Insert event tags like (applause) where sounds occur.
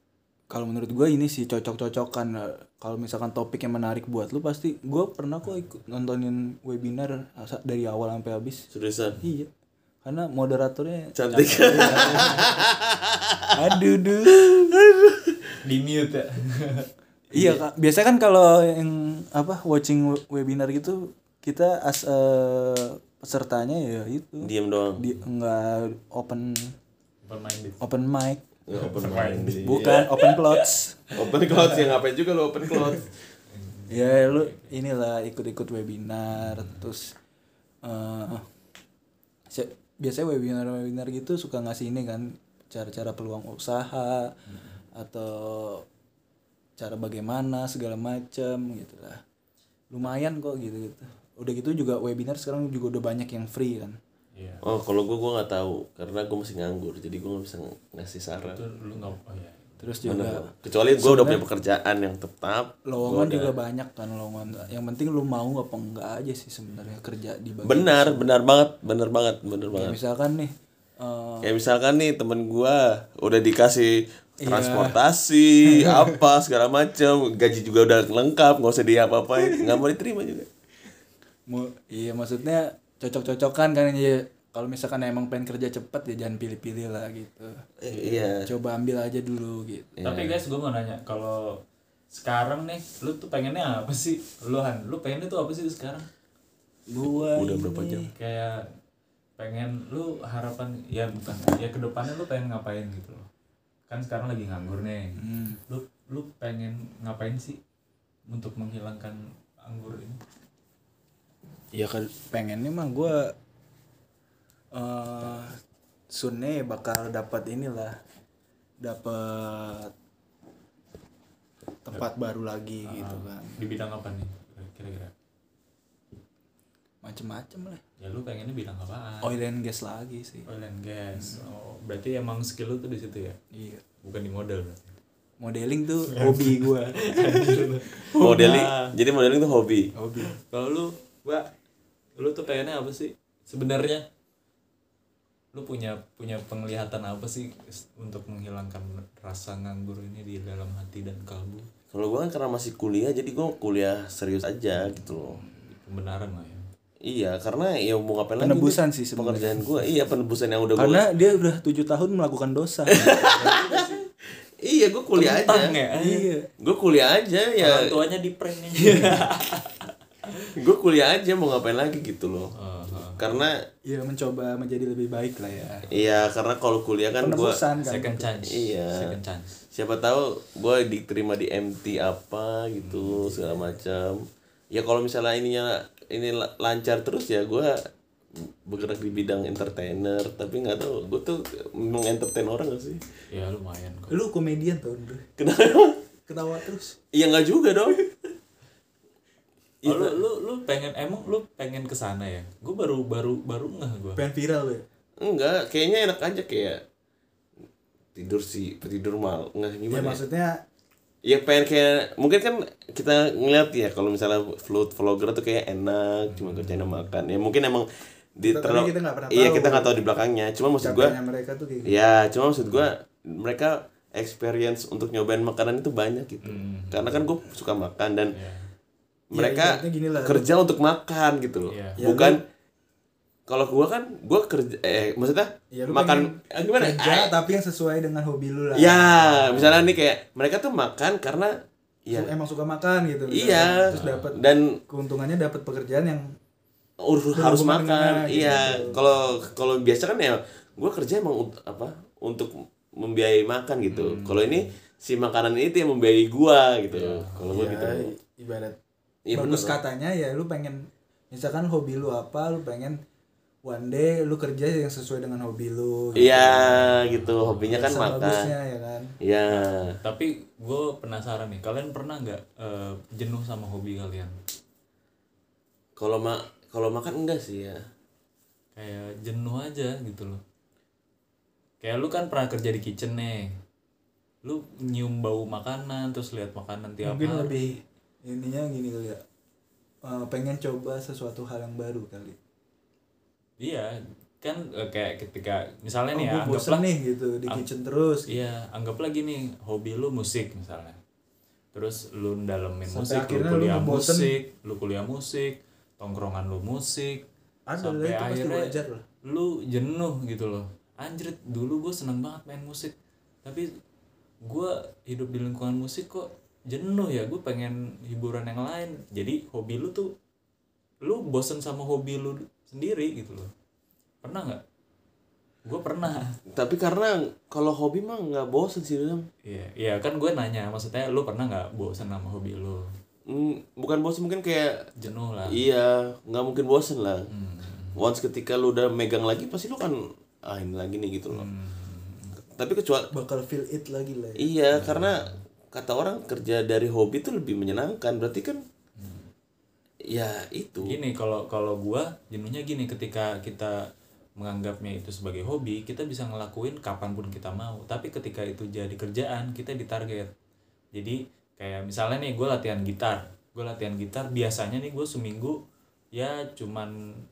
kalau menurut gue ini sih cocok-cocokan kalau misalkan topik yang menarik buat lu pasti gue pernah kok ikut nontonin webinar asa- dari awal sampai habis seriusan iya karena moderatornya (laughs) cantik kan? aduh duh Di mute ya. (laughs) Iya kak, biasanya kan kalau yang apa watching we- webinar gitu kita as a pesertanya ya itu diam doang di enggak open Open minded. open mic Ya, open minded bukan open plots open cloud ya ngapain juga lu open cloud (laughs) ya lu inilah ikut-ikut webinar terus eh si- biasanya webinar webinar gitu suka ngasih ini kan cara-cara peluang usaha atau cara bagaimana segala macam gitu lah lumayan kok gitu gitu udah gitu juga webinar sekarang juga udah banyak yang free kan Iya. oh kalau gua gua nggak tahu karena gua masih nganggur jadi gua nggak bisa ng- ngasih saran Itu lu enggak oh ya. terus Mana juga gua? kecuali gua udah punya pekerjaan yang tetap lowongan juga banyak kan lowongan yang penting lu mau apa enggak aja sih sebenarnya kerja di bagian benar benar banget benar banget benar Ya, banget misalkan nih eh, kayak misalkan nih temen gua udah dikasih Iya. (laughs) transportasi apa segala macam gaji juga udah lengkap nggak usah dia apa apain nggak mau diterima juga Mu- iya maksudnya cocok-cocokan kan ya kalau misalkan emang pengen kerja cepet ya jangan pilih-pilih lah gitu Eh, iya coba ambil aja dulu gitu Tapi guys, gue mau nanya kalau sekarang nih lu tuh pengennya apa sih? Lu Han, lu pengennya tuh apa sih sekarang? gua udah berapa Iya. jam Kayak pengen lu harapan ya bukan ya kedepannya lu pengen ngapain gitu loh kan sekarang lagi nganggur nih lu lu pengen ngapain sih untuk menghilangkan anggur ini ya kan pengennya mah gua eh Sunnya bakal dapat inilah dapat tempat baru lagi Ah. gitu kan di bidang apa nih kira-kira macem-macem lah ya lu pengennya bidang apaan oil and gas lagi sih oil and gas oh berarti emang skill lu tuh di situ ya iya bukan di model berarti modeling (laughs) tuh hobi gua modeling jadi modeling tuh hobi hobi Kalau lu, Mbak, lu tuh pengennya apa sih sebenarnya? Lu punya punya penglihatan apa sih s- untuk menghilangkan rasa nganggur ini di dalam hati dan kalbu? kalau gua kan karena masih kuliah jadi gua kuliah serius aja gitu loh Pembenaran lah ya. iya karena ya mau ngapain lagi penebusan nih? sih sebenarnya pekerjaan gua iya penebusan yang udah gua karena dia udah tujuh tahun melakukan (laughs) dosa iya gua kuliah aja Tang ya. iya gua kuliah aja ya Orang tuanya di prank nih. gua kuliah aja mau ngapain lagi gitu loh karena ya mencoba menjadi lebih baik lah ya Iya, karena kalau kuliah kan gua penebusan kan Second chance. Iya. Second chance. siapa tahu gua diterima di MT apa gitu segala macam. Ya kalau misalnya ininya ini la- lancar terus ya gua bergerak di bidang entertainer tapi nggak tahu gua tuh mengentertain orang gak sih Ya lumayan kok. lu komedian tau Andre kenapa ketawa terus ya nggak juga dong Oh, lu, lu lu pengen emang lu pengen ke sana ya? Gue baru baru baru ngeh gue. pengen viral lu ya enggak kayaknya enak aja kayak tidur si tidur mal nggak ya gimana ya, maksudnya ya pengen kayak mungkin kan kita ngeliat ya kalau misalnya food vlogger tuh kayak enak cuma kerjain sama makan ya mungkin emang di Tapi terlalu- kita nggak pernah iya tahu. kita nggak tahu di belakangnya cuma maksud gua capeknya mereka tuh kayak gitu. Ya, cuma maksud gua mereka experience untuk nyobain makanan itu banyak gitu. Hmm. Karena kan gue suka makan dan Iya. mereka ibaratnya Iya, gini lah. kerja untuk makan gitu loh. Iya. Ya, Bukan kalau gua kan gua kerja eh maksudnya Ya, lu makan pengen eh, gimana? kerja Ah, tapi yang sesuai dengan hobi lu lah ya, misalnya nih kayak mereka tuh makan karena ya emang suka makan gitu misalnya. iya terus dapat dan keuntungannya dapat pekerjaan yang urus harus berhubungan makan dengan- iya kalau kalau biasa kan ya gue kerja emang ut- apa untuk membiayai makan gitu kalau ini si makanan itu yang membiayai gua gitu kalau gue gitu ya, ibarat Iya, bagus bener. katanya ya lu pengen misalkan hobi lu apa lu pengen one day lu kerja yang sesuai dengan hobi lu gitu. iya gitu hobinya kan Sama makan bagusnya ya kan iya Tapi gue penasaran nih, kalian pernah nggak eh, jenuh sama hobi kalian? kalau ma kalau makan enggak sih ya Kayak jenuh aja gitu loh. Kayak lu kan pernah kerja di kitchen nih. Lu nyium bau makanan, terus lihat makanan tiap mungkin hari. lebih ininya gini kali ya Eh, pengen coba sesuatu hal yang baru kali Iya, kan eh, kayak ketika misalnya nih ya, oh, gue anggaplah bosen nih gitu di kitchen terus Iya, anggap lagi nih hobi lu musik misalnya. Terus lu dalemin musik, lu akhirnya lu kuliah ngebosen. musik, lu kuliah musik, tongkrongan lu musik. Ada lah, sampai itu pasti akhirnya wajar lah. lu jenuh gitu loh. Anjrit, dulu gue seneng banget main musik. Tapi gue hidup di lingkungan musik kok jenuh ya. Gue pengen hiburan yang lain. Jadi hobi lu tuh, lu bosen sama hobi lu sendiri gitu loh. Pernah nggak? Gue pernah. tapi karena kalau hobi mah nggak bosen sih Ram. Iya, iya kan gue nanya, maksudnya lu pernah nggak bosen sama hobi lu? Hmm, bukan bosen mungkin kayak Jenuh lah. iya nggak mungkin bosen lah Hmm. once ketika lu udah megang lagi pasti lu kan ah ini lagi nih gitu loh tapi kecuali bakal feel it lagi lah ya. Iya, karena kata orang kerja dari hobi itu lebih menyenangkan. Berarti kan ya itu. Gini kalau kalau gue jenuhnya gini ketika kita menganggapnya itu sebagai hobi, kita bisa ngelakuin kapanpun kita mau. Tapi ketika itu jadi kerjaan, kita ditarget. Jadi kayak misalnya nih gue latihan gitar, gue latihan gitar biasanya nih gue seminggu ya cuman